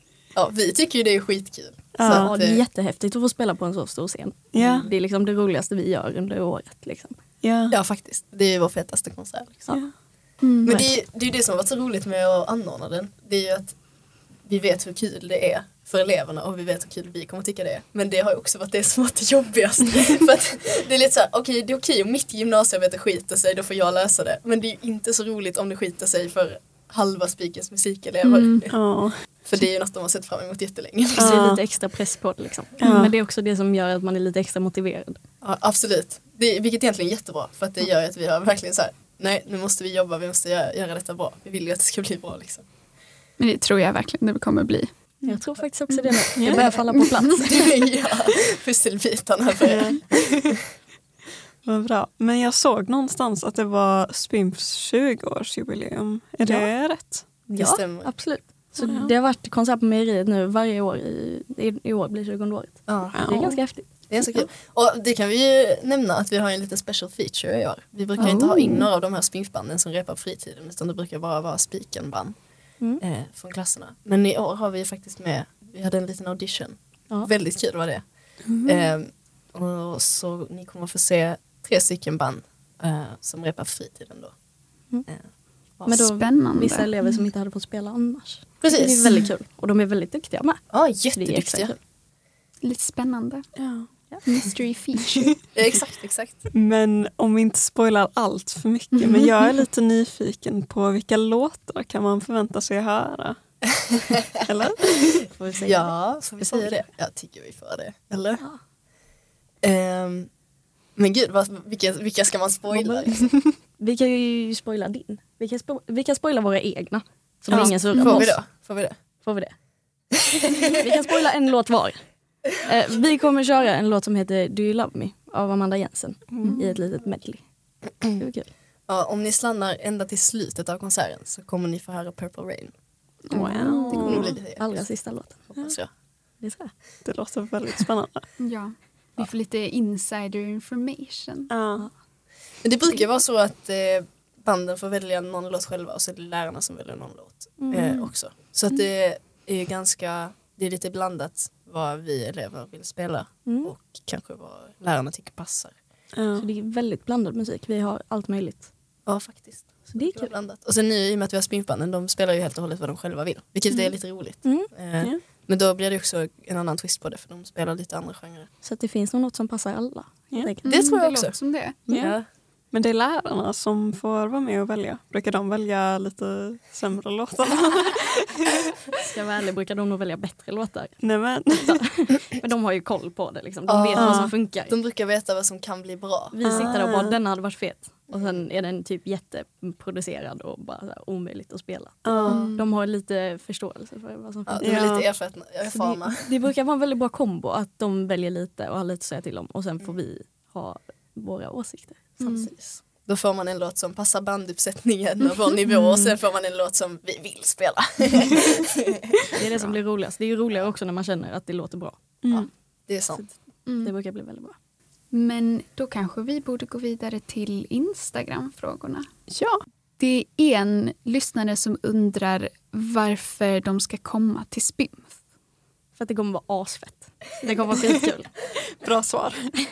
Ja, vi tycker ju det är skitkul. Ja. Så Ja, att, det är eh, jättehäftigt att få spela på en så stor scen. Ja. Det är liksom det roligaste vi gör under året. Liksom. Ja. Ja faktiskt, det är vår fetaste konsert. Liksom. Ja. Mm. Men det är ju det, är ju det som har varit så roligt med att anordna den. Det är ju att vi vet hur kul det är för eleverna och vi vet hur kul vi kommer tycka det är. Men det har ju också varit det som varit det jobbigaste. för att det är lite såhär, okej det är okej om mitt gymnasiearbete skiter sig, då får jag lösa det. Men det är ju inte så roligt om det skiter sig för halva Spikens musikelever. Mm. Ja. För det är ju något de har sett fram emot jättelänge. Så det Ja. är lite extra press på det. Liksom. Ja. Men det är också det som gör att man är lite extra motiverad. Ja, absolut. Det, vilket egentligen är jättebra för att det gör ju att vi har verkligen så här. nej nu måste vi jobba, vi måste göra, göra detta bra. Vi vill ju att det ska bli bra liksom. Men det tror jag verkligen det kommer bli. Mm. Jag tror faktiskt också det nu. Det börjar falla på plats. ja, pusselbitarna börjar. Vad bra. Men jag såg någonstans att det var Spimps 20-årsjubileum. Är det rätt? Det Ja, stämmer. absolut. Så Ja. det har varit konsert på mejeriet nu varje år. I, i, i år blir 20 året. Ja, Det är ganska häftigt. det är så kul. Och det kan vi ju nämna att vi har en liten special feature i år. Vi brukar ju inte ha in Oh. några av de här spinfbanden som repar på fritiden utan det brukar bara vara spikenband Mm. eh, från klasserna. Men i år har vi faktiskt med, vi hade en liten audition. Ja. Väldigt kul var det. Mm. Eh, och så ni kommer få se tre stycken band eh, som repar på fritiden då. Mm. Eh, Men då Spännande. Vissa elever som inte hade fått spela annars. Precis. Det är väldigt kul. Och de är väldigt duktiga med. Ja, Det är extra jätteduktiga. kul. Lite spännande. Ja. Mystery feature. Eh, Exakt, exakt. Men om vi inte spoilar allt för mycket. Men jag är lite nyfiken på vilka låtar kan man förvänta sig höra? Eller? Får vi säga. Ja, får vi säga det? Jag tycker vi får det. Eller? Ehm, men gud, vad, vilka, vilka ska man spoila? liksom? Vi kan ju spoila din. Vi kan, spo- vi kan spoila våra egna. Som Ja, ingen surrar med får vi oss. då? Får vi det? Får vi det? vi kan spoila en låt var. Eh, vi kommer köra en låt som heter Do You Love Me av Amanda Jensen i ett litet medley. Det var kul. Ja, om ni slannar ända till slutet av konserten så kommer ni få höra Purple Rain. Wow. Det kommer nog bli Det, lite episkt, Allra sista låten. hoppas jag. Det ska jag. låter väldigt spännande. Ja. Vi får lite insider information. Ja. Men det brukar vara så att eh, banden får välja någon låt själva och så är det lärarna som väljer någon låt eh, också. Så att det är ganska, det är lite blandat vad vi elever vill spela Mm. och kanske vad lärarna tycker passar. Ja. Så det är väldigt blandad musik. Vi har allt möjligt. Ja, faktiskt. Så det är Det var kul. blandat. Och sen nu i och med att vi har spinfbanden, de spelar ju helt och hållet vad de själva vill. Vilket är lite roligt. Mm. Eh, Ja. Men då blir det också en annan twist på det för de spelar lite andra genrer. Så att det finns nog något som passar alla. Ja. helt enkelt. Det tror jag Mm, det också. Låter som det. Ja. Men det är lärarna som får vara med och välja. Brukar de välja lite sämre låtar? Ska jag vara ärlig brukar de nog välja bättre låtar. Nej men. Men de har ju koll på det liksom. Ja. De vet vad som funkar. De brukar veta vad som kan bli bra. Vi sitter där och Ah. bara den hade varit fet. Och sen är den typ jätteproducerad och bara så här, omöjligt att spela. Mm, Ja. De har lite förståelse för vad som Ja, funkar. de är Ja. lite erfarna. Så erfarna. det, det brukar vara en väldigt bra kombo att de väljer lite och har lite att säga till om och sen får vi ha våra åsikter. Precis. Då får man en låt som passar banduppsättningen och vår nivå och sen får man en låt som vi vill spela. Det är det som blir roligast. Det är ju roligare också när man känner att det låter bra. Mm. Det är sant. Det Mm. brukar bli väldigt bra. Men då kanske vi borde gå vidare till Instagram-frågorna. Ja. Det är en lyssnare som undrar varför de ska komma till Spymf. För att det kommer vara asfett. Det kommer vara skitkul. Bra svar.